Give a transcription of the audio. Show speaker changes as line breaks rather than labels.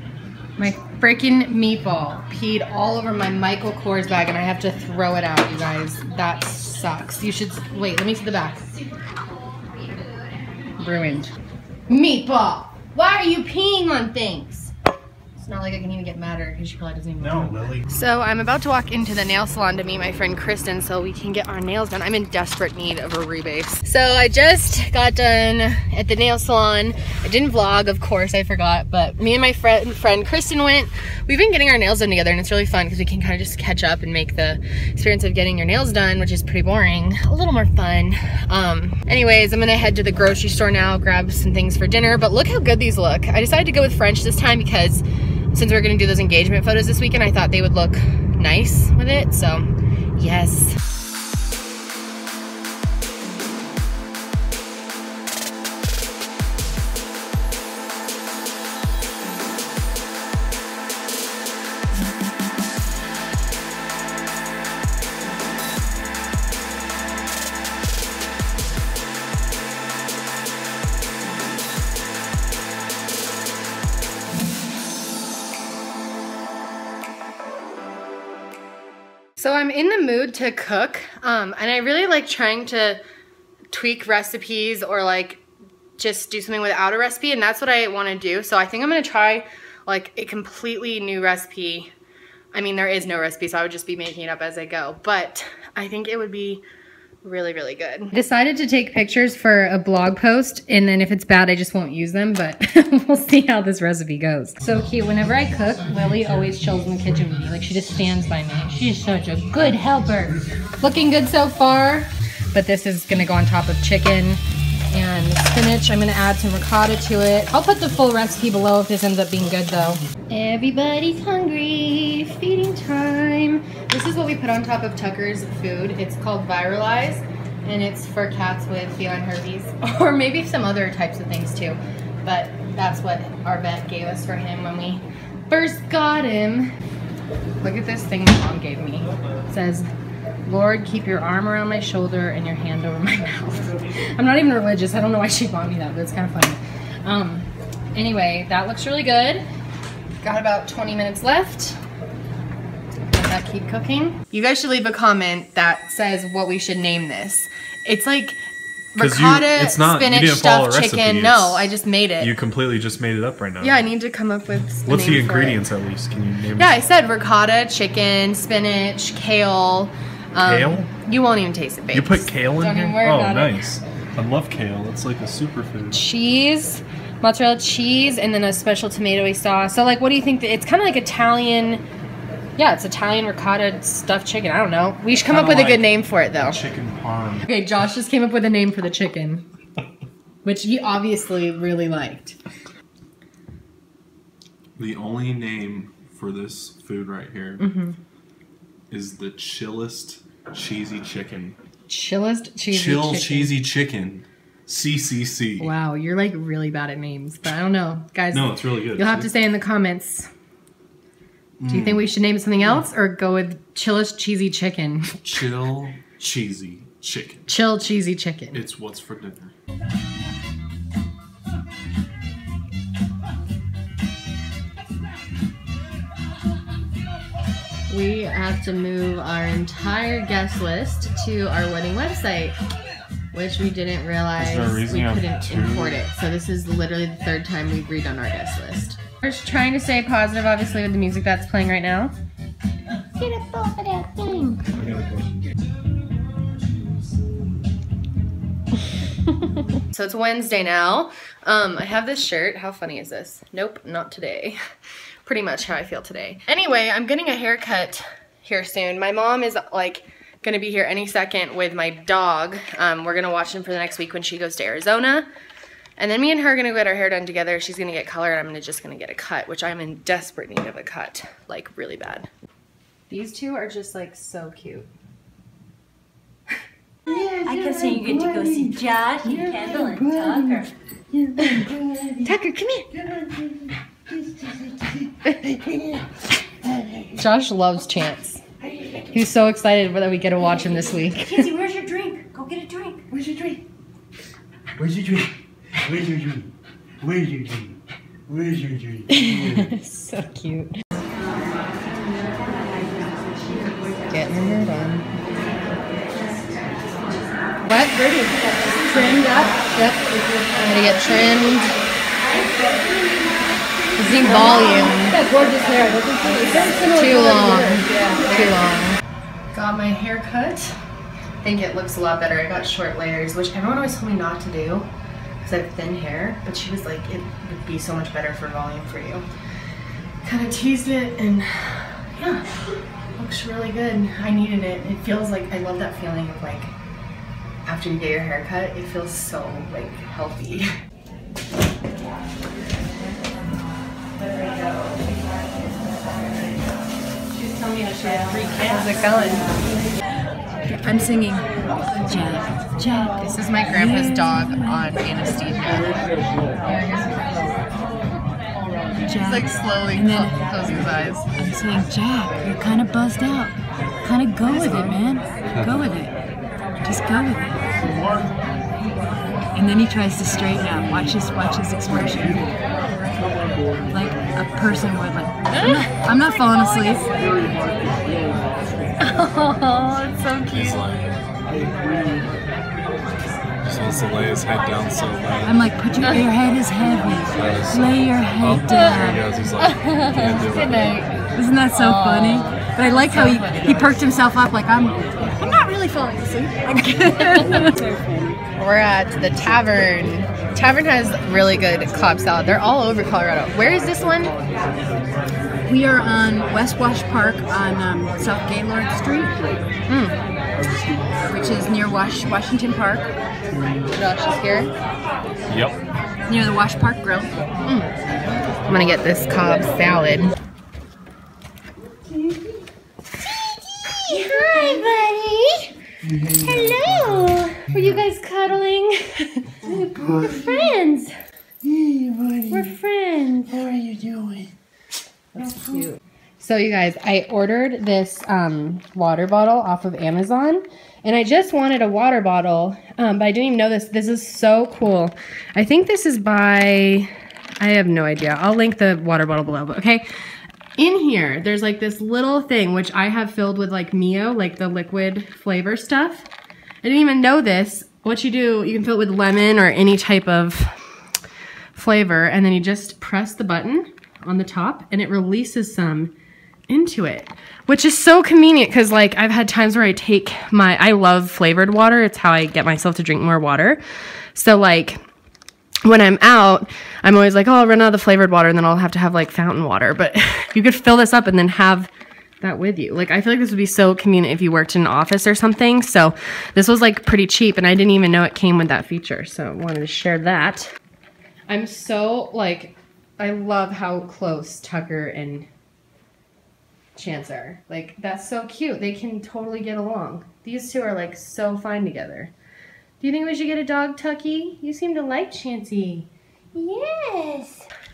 My freaking meatball peed all over my Michael Kors bag, and I have to throw it out, you guys. That sucks. You should, wait, let me see the back. Ruined. Meatball, why are you peeing on things? Not like I can even get mad at her because she probably doesn't even
No, Lily.
So I'm about to walk into the nail salon to meet my friend Kristen so we can get our nails done. I'm in desperate need of a rebase. So I just got done at the nail salon. I didn't vlog, of course, I forgot, but me and my friend, friend Kristen went. We've been getting our nails done together and it's really fun because we can kind of just catch up and make the experience of getting your nails done, which is pretty boring, a little more fun. Um, anyways, I'm gonna head to the grocery store now, grab some things for dinner, but look how good these look. I decided to go with French this time because since we're gonna do those engagement photos this weekend, I thought they would look nice with it. So yes. In the mood to cook, um, and I really like trying to tweak recipes or like just do something without a recipe, and that's what I want to do. So I think I'm going to try like a completely new recipe I mean, there is no recipe, so I would just be making it up as I go. But I think it would be really, really good. Decided to take pictures for a blog post, and then if it's bad, I just won't use them, but we'll see how this recipe goes. So cute. Whenever I cook, Lily always chills in the kitchen with me. Like, she just stands by me. She's such a good helper. Looking good so far, but this is gonna go on top of chicken and spinach. I'm gonna add some ricotta to it. I'll put the full recipe below if this ends up being good though. Everybody's hungry, feeding time. This is what we put on top of Tucker's food. It's called Viralys and it's for cats with feline herpes or maybe some other types of things too. But that's what our vet gave us for him when we first got him. Look at this thing my mom gave me. It says Lord, keep your arm around my shoulder and your hand over my mouth. I'm not even religious. I don't know why she bought me that, but it's kind of funny. Um, anyway, that looks really good. Got about 20 minutes left. Let that keep cooking. You guys should leave a comment that says what we should name this. It's like
'Cause you-
ricotta,
it's not-
spinach,
didn't follow a
stuffed chicken. No, I just made it.
You completely just made it up right now.
yeah, I need to come up with
What's the
it.
ingredients at least? Can you name
Yeah, I said ricotta, chicken, spinach, kale. Um,
Kale?
You won't even taste it, babe.
You put kale in
Don't
here?
even worry
oh,
about it.
nice. I love kale. It's like a superfood.
cheese, mozzarella cheese, and then a special tomatoey sauce. So, like, what do you think? It's kind of like Italian. Yeah, it's Italian ricotta stuffed chicken. I don't know. We should come up
Kinda
with a good name for it, though.
Chicken parm.
Okay, Josh just came up with a name for the chicken, which he obviously really liked.
The only name for this food right here is the chillest cheesy chicken.
Chillest cheesy chicken.
Chill
chicken.
cheesy chicken. CCC.
Wow, you're like really bad at names, but I don't know, guys.
No, it's really good.
You'll have to say in the comments. Do you think mm. we should name it something else or go with chillest cheesy chicken?
Chill cheesy chicken.
Chill cheesy chicken.
It's what's for dinner.
We have to move our entire guest list to our wedding website, which we didn't realize
Is there a reason
we couldn't
two?
import it. So this is literally the third time we've redone our guest list. We're just trying to stay positive, obviously, with the music that's playing right now. Get up off of that thing.
I got a question.
So it's Wednesday now. Um, I have this shirt. How funny is this? Nope, not today. Pretty much how I feel today. Anyway, I'm getting a haircut here soon. My mom is like gonna be here any second with my dog. Um, we're gonna watch him for the next week when she goes to Arizona. And then me and her are gonna get our hair done together. She's gonna get color and I'm gonna just gonna get a cut, which I'm in desperate need of a cut, like really bad. These two are just like so cute.
I kept saying you get to go see Josh and Kendall and Tucker.
Tucker, come here. Josh loves Chance. He's so excited that we get to watch him this week.
Kinsey, where's your drink? Go get a drink.
Where's your drink? Where's your drink? Where's your drink? Where's your drink? Where's your drink?
so cute. Getting her hair done. What? Trimmed up? Yep. I'm gonna get trimmed. Volume. Too long. Too long. Got my hair cut. I think it looks a lot better. I got short layers, which everyone always told me not to do because I have thin hair, but she was like, it would be so much better for volume for you. Kind of teased it and yeah, looks really good. I needed it. It feels like, I love that feeling of like, after you get your hair cut, it feels so like healthy. How's it going?
I'm singing. Jack, Jack.
This is my grandpa's dog on anesthesia. He's
Jack.
like slowly
And then-
clo- closing his eyes.
I'm saying, Jack, you're kind of buzzed out. Kind of go with it, man. Go with it. Just go with it. And then he tries to straighten up. Watch his, watch his expression. Like a person would. Like, I'm not, I'm not falling asleep.
Oh, it's so cute.
Just wants to lay his head down so bad.
I'm like, put your, your head is heavy. Lay your head
there he
down.
goes. He's like, can't do
Good night.
Isn't that so funny? But I like how he, he perked himself up like I'm I'm not really falling asleep.
We're at the tavern. Tavern has really good club salad. They're all over Colorado. Where is this one?
we are on West Wash Park on um, South Gaylord Street, which is near Wash Washington Park,
Josh is here.
Yep.
near the Wash Park Grill.
I'm gonna get this Cobb salad. Hi, buddy. Hello. Are you guys cuddling? We're friends.
Hey, buddy.
We're friends.
How are you doing? That's cute.
So you guys, I ordered this um, water bottle off of Amazon, and I just wanted a water bottle, um, but I didn't even know this. This is so cool. I think this is by. I have no idea. I'll link the water bottle below. But okay, in here, there's like this little thing which I have filled with like Mio, like the liquid flavor stuff. I didn't even know this. What you do, you can fill it with lemon or any type of flavor, and then you just press the button on the top, and it releases some into it, which is so convenient because like I've had times where I take my I love flavored water. It's how I get myself to drink more water. So like when I'm out, I'm always like, oh, I'll run out of the flavored water, and then I'll have to have like fountain water. But you could fill this up and then have that with you. Like I feel like this would be so convenient if you worked in an office or something. So this was like pretty cheap, and I didn't even know it came with that feature. So I wanted to share that. I'm so like, I love how close Tucker and Chance are. Like that's so cute. They can totally get along. These two are like so fine together. Do you think we should get a dog, Tucky? You seem to like Chancey. Yes.